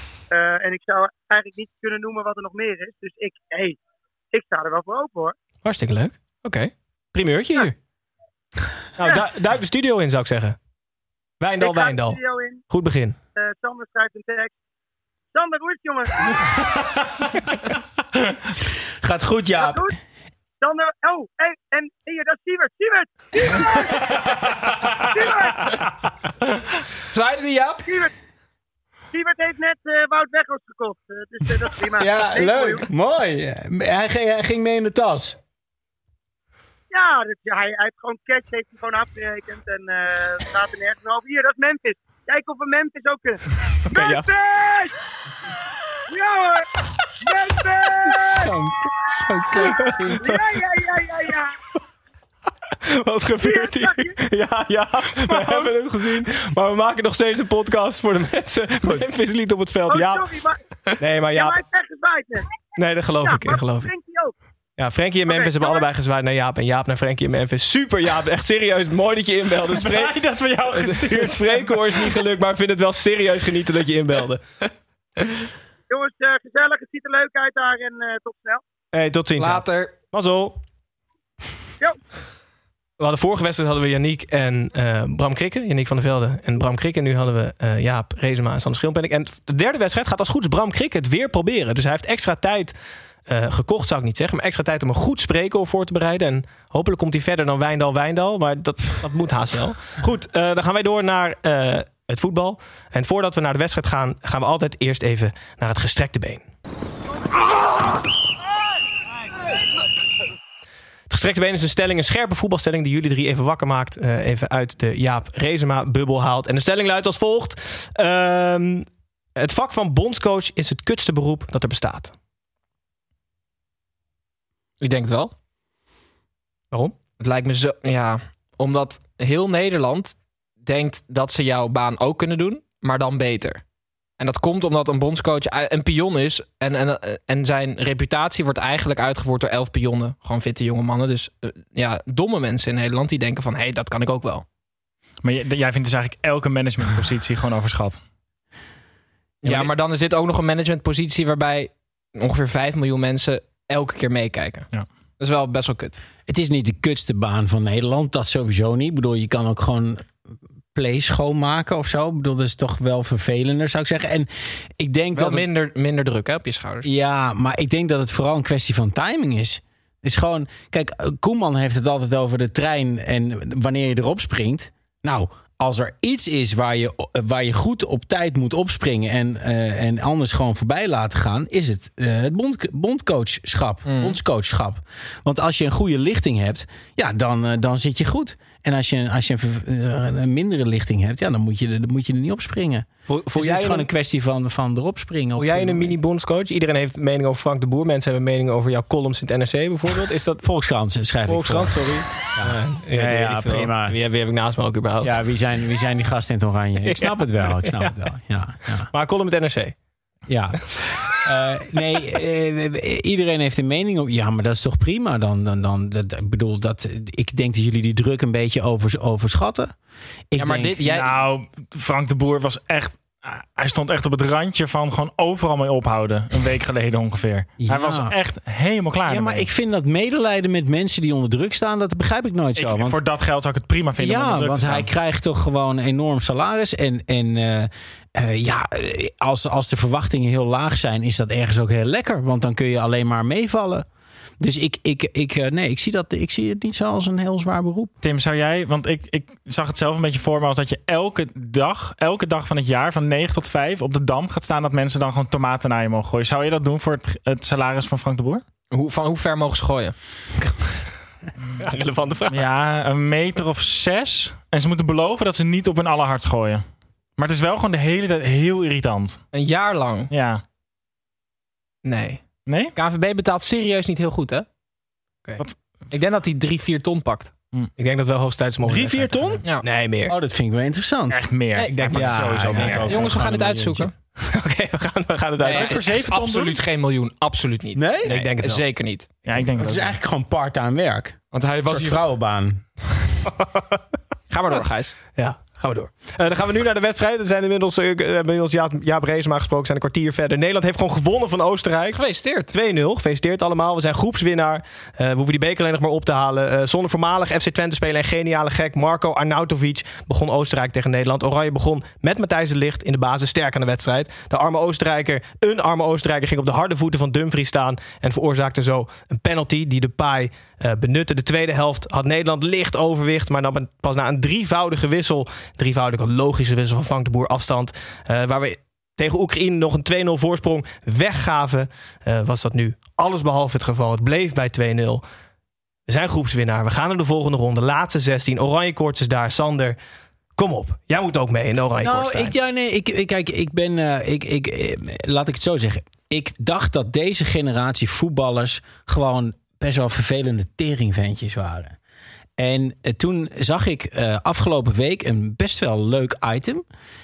Eh, en ik zou eigenlijk niet kunnen noemen wat er nog meer is. Dus ik, hey, ik sta er wel voor open hoor. Hartstikke leuk. Oké. Primeurtje hier. Nou, Ja. du- duik de studio in, zou ik zeggen. Wijndal, ik Wijndal. studio in. Goed begin. Eh, Sander schrijft een tekst. Sander, hoe is het jongen? Gaat goed, Jaap. Goed. Dan, eh, oh, hey, en hier, dat is Sievert. Sievert! Sievert! Zwaaide die Jaap? Sievert! Sievert heeft net eh, Wout Weghorst gekocht. Eh, dus dat is prima. Ja, leuk. Mooi. Hij, ging- hij ging mee in de tas. Ja, dus, ja, hij, hij heeft gewoon cash, heeft hij gewoon afgerekend. En eh het gaat er nergens over. Hier, dat is Memphis. Kijk of we Memphis ook kunnen. ja. Memphis! Ja hoor! Memphis! Zo. Ja, ja, ja, ja, ja. Wat gebeurt hier? Ja, ja, we hebben het gezien. Maar we maken nog steeds een podcast voor de mensen. Memphis lied op het veld. Oh, Ja, sorry, maar, nee, maar ja, net. Nee, dat geloof Ja, ik. Dat geloof ik. Ook. Ja, Frenkie en Memphis hebben maar- allebei gezwaaid naar Jaap. En Jaap naar Frenkie en Memphis. Super Jaap, echt serieus. Mooi dat je inbelde. Spreek, dat we jou gestuurd. spreekhoor is niet gelukt, maar ik vind het wel serieus genieten dat je inbelde. Jongens, eh, gezellig. Het ziet er leuk uit daar. En eh, tot snel. Hey, tot ziens. Later. Mazzel. Jo. We hadden vorige wedstrijd hadden we Yannick en eh, Bram Krikke. Yannick van der Velde en Bram Krikke. En nu hadden we eh, Jaap, Rezema en Sander Schilpenning. En de derde wedstrijd gaat als goed is Bram Krikke het weer proberen. Dus hij heeft extra tijd eh, gekocht, zou ik niet zeggen. Maar extra tijd om een goed spreker voor te bereiden. En hopelijk komt hij verder dan Wijndal, Wijndal. Maar dat, dat moet haast wel. Goed, eh, dan gaan wij door naar eh, het voetbal. En voordat we naar de wedstrijd gaan, gaan we altijd eerst even naar het gestrekte been. Het gestrekte been is een stelling, een scherpe voetbalstelling die jullie drie even wakker maakt. eh, even uit de Jaap Rezema-bubbel haalt. En de stelling luidt als volgt. Ehm, het vak van bondscoach is het kutste beroep dat er bestaat. Ik denk het wel. Waarom? Het lijkt me zo. Ja, omdat heel Nederland denkt dat ze jouw baan ook kunnen doen, maar dan beter. En dat komt omdat een bondscoach een pion is. En, en, en zijn reputatie wordt eigenlijk uitgevoerd door elf pionnen. Gewoon fitte jonge mannen. Dus eh, ja, domme mensen in Nederland die denken van... hé, hey, dat kan ik ook wel. Maar jij jij vindt dus eigenlijk elke managementpositie gewoon overschat. Ja, maar dan is dit ook nog een managementpositie... waarbij ongeveer 5 miljoen mensen elke keer meekijken. Ja. Dat is wel best wel kut. Het is niet de kutste baan van Nederland. Dat sowieso niet. Ik bedoel, je kan ook gewoon play schoonmaken of zo. Ik bedoel, dat is toch wel vervelender, zou ik zeggen. En ik denk Wel dat... het- minder, minder druk hè, op je schouders. ja, maar ik denk dat het vooral een kwestie van timing is. Is gewoon, kijk, eh, Koeman heeft het altijd over de trein en wanneer je erop springt. Nou, als er iets is waar je, waar je goed op tijd moet opspringen en, eh, en anders gewoon voorbij laten gaan, is het eh, het bond, bondcoachschap, bondscoachschap. Want als je een goede lichting hebt, ja, dan, eh, dan zit je goed. En als je, als je een, eh, een mindere lichting hebt, ja, dan moet je, er- dan moet je er niet op springen. Voel, Dus het jij is gewoon een, kwestie van, van erop springen. voel jij een mini-bondscoach? Iedereen heeft mening over Frank de Boer. Mensen hebben mening over jouw columns in het NRC bijvoorbeeld. Is dat Volkskrant schrijf ik Volkskrant? voor. Sorry. Ja, Ja, weet ja, prima. Wie heb, wie heb ik naast me ook überhaupt? Ja, wie zijn, wie zijn die gasten in het oranje? Ik snap het wel, ik snap het wel. Ja, ja. Maar column met NRC. ja. Eh, nee, eh, iedereen heeft een mening. Ja, maar dat is toch prima? Dan, dan, dan, dat, ik bedoel, dat, ik denk dat jullie die druk een beetje over, overschatten. Ik Ja, maar denk, dit, jij, Nou, Frank de Boer was echt... Hij stond echt op het randje van gewoon overal mee ophouden. Een week geleden ongeveer. Ja. Hij was echt helemaal klaar ja, maar ik vind dat medelijden met mensen die onder druk staan, dat begrijp ik nooit Ik- zo. Want, voor dat geld zou ik het prima vinden om onder ja, druk want te hij krijgt toch gewoon een enorm salaris. En, en eh, eh, ja, eh, als, als de verwachtingen heel laag zijn, is dat ergens ook heel lekker. Want dan kun je alleen maar meevallen. Dus ik, ik, ik, eh, nee, ik, zie dat, ik zie het niet zo als een heel zwaar beroep. Tim, zou jij, want ik, ik zag het zelf een beetje voor me als dat je elke dag, elke dag van het jaar van 9 tot 5 op de dam gaat staan dat mensen dan gewoon tomaten naar je mogen gooien. Zou je dat doen voor het, het salaris van Frank de Boer? hoe, van hoe ver mogen ze gooien? Ja, relevante vraag. Ja, een meter of zes. En ze moeten beloven dat ze niet op hun allerhardst gooien. Maar het is wel gewoon de hele tijd heel irritant. Een jaar lang? Ja. Nee. Nee? KNVB betaalt serieus niet heel goed, hè? Wat- Ik denk dat hij drie, vier ton pakt. Ik denk dat wel hoogstijds mogen. Drie, vier ton? Ja. Nee, meer. Oh, dat vind ik wel interessant. Echt meer. Nee, ik denk het sowieso ja, meer. ja. Jongens, we gaan het uitzoeken. Oké, we, gaan, we gaan het Nee, uit. voor zeven ton absoluut geen miljoen. Absoluut niet. Nee? ik denk het wel. Zeker niet. Ja, ik denk Het dat is ook. eigenlijk gewoon part-time werk. Want hij Een was soort hier... vrouwenbaan. Ga maar door, Gijs. Ja, gaan we door. Eh, dan gaan we nu naar de wedstrijd. We zijn inmiddels, eh, we hebben inmiddels Jaap, Jaap Reesema gesproken. zijn een kwartier verder. Nederland heeft gewoon gewonnen van Oostenrijk. Gefeliciteerd. 2-0. Gefeliciteerd allemaal. We zijn groepswinnaar. Eh, we hoeven die beker alleen nog maar op te halen. Eh, zonder voormalig FC Twente speler en geniale gek Marco Arnautovic begon Oostenrijk tegen Nederland. Oranje begon met Matthijs de Ligt in de basis sterk aan de wedstrijd. De arme Oostenrijker, een arme Oostenrijker, ging op de harde voeten van Dumfries staan en veroorzaakte zo een penalty die de paai eh, benutte. De tweede helft had Nederland licht overwicht, maar dan pas na een drievoudige wissel, drievoudige logische wissel van Frank de Boer afstand, eh, waar we tegen Oekraïne nog een 2-0 voorsprong weggaven, eh, was dat nu alles behalve het geval. Het bleef bij 2-0. We zijn groepswinnaar. We gaan naar de volgende ronde. Laatste 16. Oranje koorts is daar. Sander, kom op. Jij moet ook mee in de oranje Nou, ik, ja, nee, ik, ik, kijk, ik ben, ik, ik, laat ik het zo zeggen. Ik dacht dat deze generatie voetballers gewoon best wel vervelende teringventjes waren. En eh, toen zag ik eh, afgelopen week een best wel leuk item.